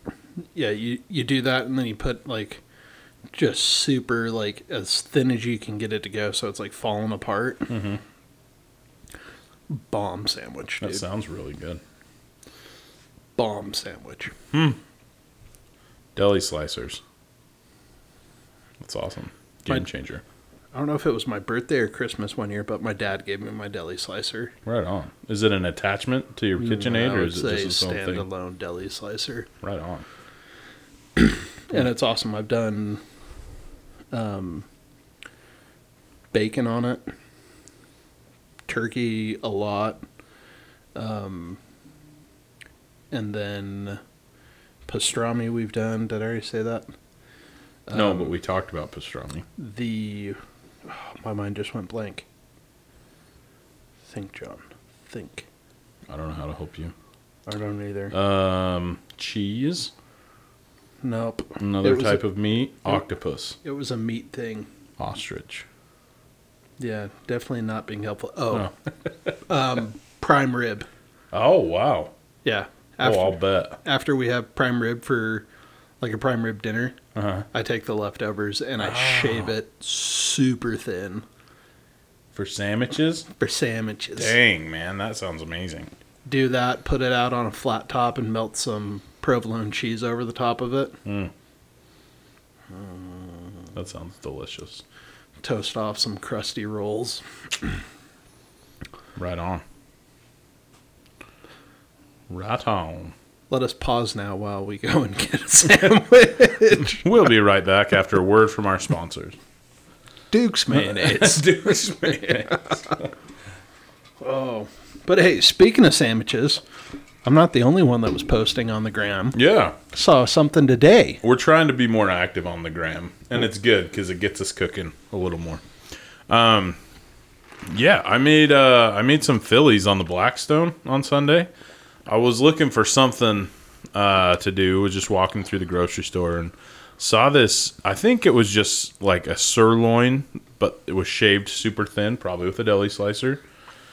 yeah, you you do that and then you put like just super like as thin as you can get it to go, so it's like falling apart. Mm-hmm. Bomb sandwich, That dude. sounds really good. Bomb sandwich. Deli slicers. That's awesome. Game My- changer. I don't know if it was my birthday or Christmas one year, but my dad gave me my deli slicer. Right on. Is it an attachment to your KitchenAid Mm, I or would is it say just its own thing? standalone deli slicer? Right on. and it's awesome. I've done um, bacon on it, turkey a lot, um, and then pastrami. We've done. Did I already say that? Um, no, but we talked about pastrami. The oh, my mind just went blank. Think, John. Think. I don't know how to help you. I don't either. Um, cheese, nope. It another was type a- of meat, octopus, It was a meat thing. ostrich. Yeah, definitely not being helpful. Oh, Oh. um, prime rib. Oh, wow. Yeah. oh, I'll bet. after we have prime rib for like a prime rib dinner, Uh-huh. I take the leftovers and I shave it super thin For sandwiches? for sandwiches. Dang, man, that sounds amazing. Do that, put it out on a flat top and melt some provolone cheese over the top of it. That sounds delicious. Toast off some crusty rolls. Right on. Right on. Let us pause now while we go and get a sandwich. We'll be right back after a word from our sponsors. Duke's mayonnaise. Duke's mayonnaise. oh. But hey, speaking of sandwiches, I'm not the only one that was posting on the gram. Yeah, Saw something today. we're trying to be more active on the gram, and it's good because it gets us cooking a little more. Um, yeah, I made uh, I made some Phillies on the Blackstone on Sunday. I was looking for something uh, to do. Was just walking through the grocery store and saw this. I think it was just like a sirloin, but it was shaved super thin, probably with a deli slicer.